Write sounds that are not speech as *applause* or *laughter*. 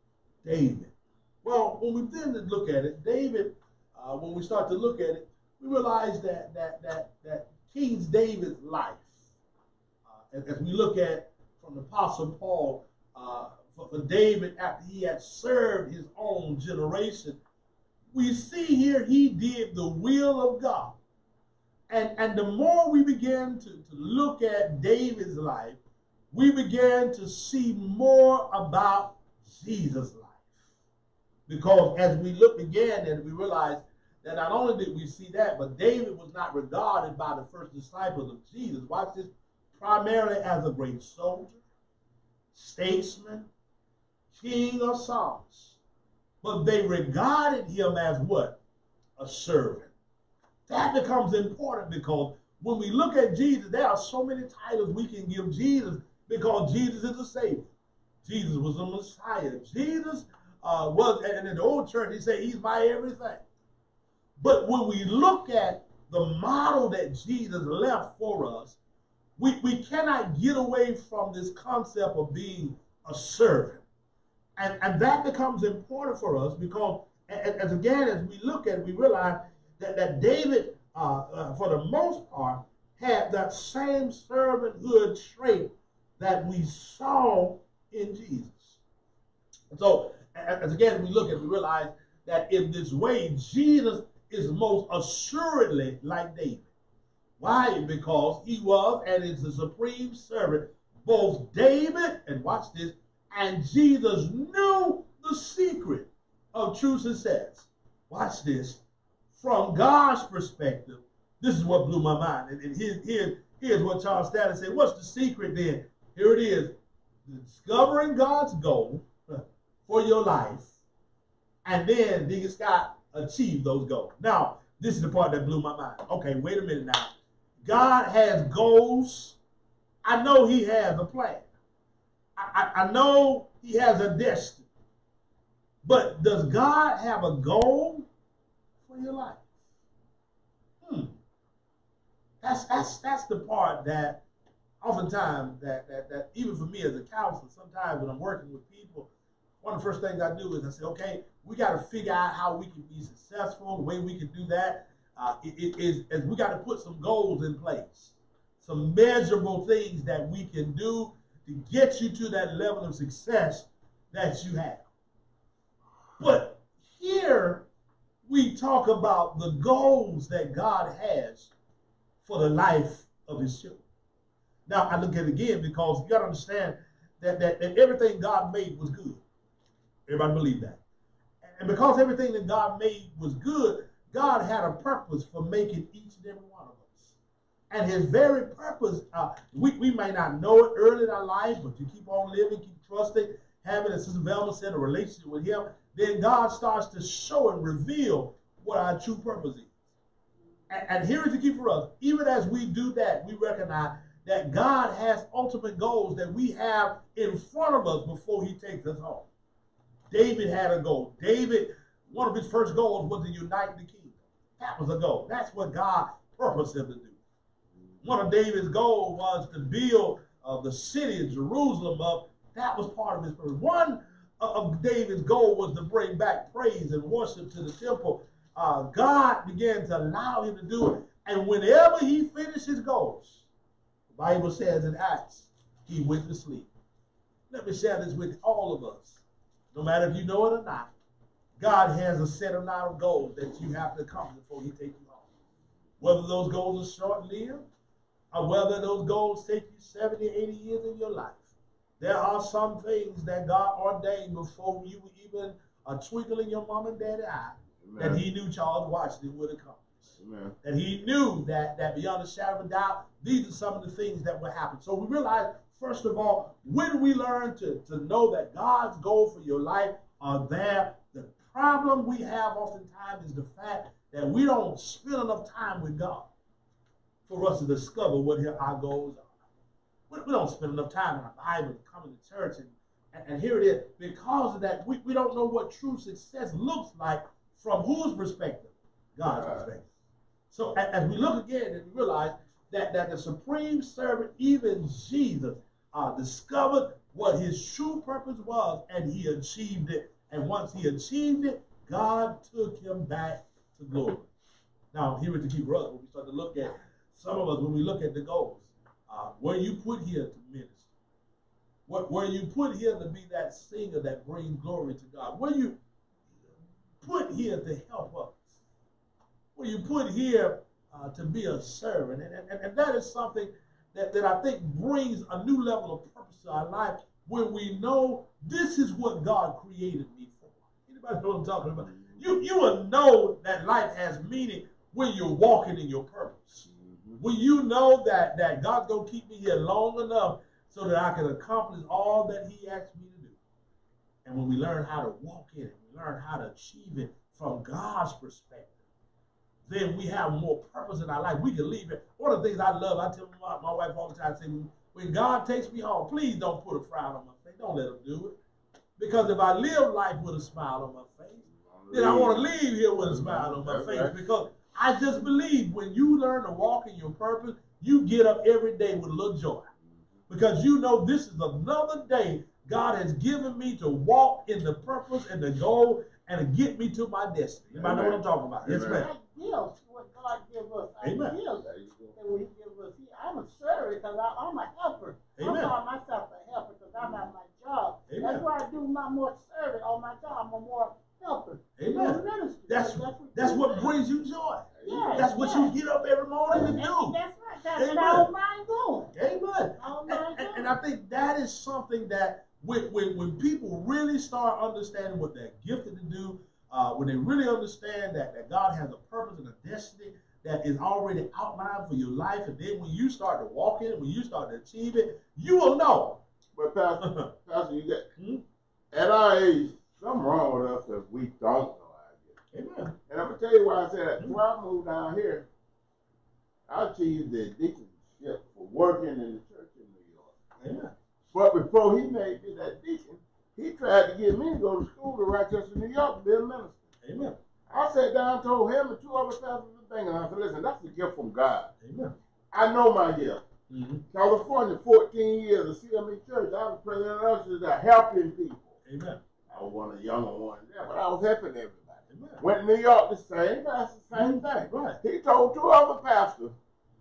David? Well, when we begin to look at it, David, uh, when we start to look at it, we realize that that that that King David's life, uh, as, as we look at from the Apostle Paul, uh, for, for David after he had served his own generation, we see here he did the will of God. And, and the more we begin to, to look at David's life, we began to see more about Jesus' life. Because as we look again and we realize that not only did we see that, but David was not regarded by the first disciples of Jesus. Watch this primarily as a great soldier, statesman, king, of psalmist. But they regarded him as what? A servant. That becomes important because when we look at Jesus, there are so many titles we can give Jesus because Jesus is a Savior. Jesus was a Messiah. Jesus uh, was, and in the old church, he said, He's my everything. But when we look at the model that Jesus left for us, we, we cannot get away from this concept of being a servant. And, and that becomes important for us because, as, again, as we look at it, we realize that, that David, uh, uh, for the most part, had that same servanthood trait that we saw in Jesus. So, as again, we look at, we realize that in this way, Jesus is most assuredly like David. Why? Because he was and is the supreme servant. Both David, and watch this, and Jesus knew the secret of true success. Watch this. From God's perspective, this is what blew my mind. And, and here, here, here's what Charles Stanley said. What's the secret then? Here it is. Discovering God's goal *laughs* for your life, and then Deacon Scott achieve those goals. Now, this is the part that blew my mind. Okay, wait a minute now. God has goals. I know He has a plan. I, I, know He has a destiny. But does God have a goal for your life? Hmm. That's that's that's the part that oftentimes that, that that even for me as a counselor, sometimes when I'm working with people, one of the first things I do is I say, okay, we got to figure out how we can be successful. The way we can do that uh, is we got to put some goals in place, some measurable things that we can do to get you to that level of success that you have. But here we talk about the goals that God has for the life of his children. Now I look at it again because you got to understand that, that, that everything God made was good. Everybody believe that. And because everything that God made was good, God had a purpose for making each and every one. And his very purpose, uh, we, we may not know it early in our life, but you keep on living, keep trusting, having, as Sister Velma said, a relationship with him, then God starts to show and reveal what our true purpose is. And, and here is the key for us. Even as we do that, we recognize that God has ultimate goals that we have in front of us before he takes us home. David had a goal. David, one of his first goals was to unite the kingdom. That was a goal. That's what God purposed him to do. One of David's goals was to build uh, the city of Jerusalem up. That was part of his purpose. One of David's goal was to bring back praise and worship to the temple. Uh, God began to allow him to do it. And whenever he finished his goals, the Bible says in Acts, he went to sleep. Let me share this with all of us. No matter if you know it or not, God has a set amount of goals that you have to accomplish before he takes you home. Whether those goals are short-lived or Uh, whether those goals take you 70, 80 years of your life. There are some things that God ordained before you were even uh, a twinkle in your mom and daddy eye Amen. that he knew Charles Washington would accomplish. Amen. And he knew that, that beyond a shadow of a doubt, these are some of the things that would happen. So we realize, first of all, when we learn to, to know that God's goal for your life are there, the problem we have oftentimes is the fact that we don't spend enough time with God for us to discover what our goals are. We, don't spend enough time in our Bible, coming to church and And, and here it is. Because of that, we, we don't know what true success looks like from whose perspective? God's Right. perspective. So as we look again and we realize that, that the supreme servant, even Jesus, uh, discovered what his true purpose was and he achieved it. And once he achieved it, God took him back to glory. Now, here is the key for us when we start to look at some of us, when we look at the goals, uh, were you put here to minister? What were you put here to be that singer that brings glory to God? Were you put here to help others? Were you put here uh, to be a servant? And, and, and that is something that, that I think brings a new level of purpose to our life where we know this is what God created me for. Anybody know what I'm talking about? You, you will know that life has meaning when you're walking in your purpose. When you know that, that God's going to keep me here long enough so that I can accomplish all that He asked me to do. And when we learn how to walk in it, we learn how to achieve it from God's perspective, then we have more purpose in our life. We can leave it. One of the things I love, I tell my, my wife all the time, I say, when God takes me home, please don't put a frown on my face. Don't let him do it. Because if I live life with a smile on my face, then I want to leave here with a smile on my face because I just believe when you learn to walk in your purpose, you get up every day with a little joy because you know this is another day God has given me to walk in the purpose and the goal and to get me to my destiny. You might know what I'm talking about. Yes, Amen. ma'am. Ideals, what God give us. Amen. Ideals. There you go. that what he give us. He, I'm a servant because I'm a helper. Amen. I call myself a helper because I'm at my job. Amen. That's why I do my more serving on my job. I'm a more helper. Amen. In ministry. That's what that's what brings you joy. Yeah, That's what yeah. you get up every morning to And do. That's right. That's Amen. what I don't mind doing. Amen. I don't And, mind and, doing. and I think that is something that when, when, when people really start understanding what they're gifted to do, uh, when they really understand that, that God has a purpose and a destiny that is already outlined for your life, and then when you start to walk in it, when you start to achieve it, you will know. But Pastor, Amen. *laughs* Pastor, you got Hmm? at our age, something wrong with us if we don't know our gift. And I'm gonna tell you why I said that. Before I moved down here, I achieved the deaconship for working in the church in New York. Amen. But before he made me that deacon, he tried to get me to go to school to Rochester, New York, to be a minister. Amen. I sat down, told him and two other pastors the thing, and I said, listen, that's a gift from God. Amen. I know my gift. hmm California, 14 years, the CME church, I was president of ushers helping people. Amen. I one of the younger ones there, but I was helping everybody. Went to New York, the same That's the same thing. Right. He told two other pastors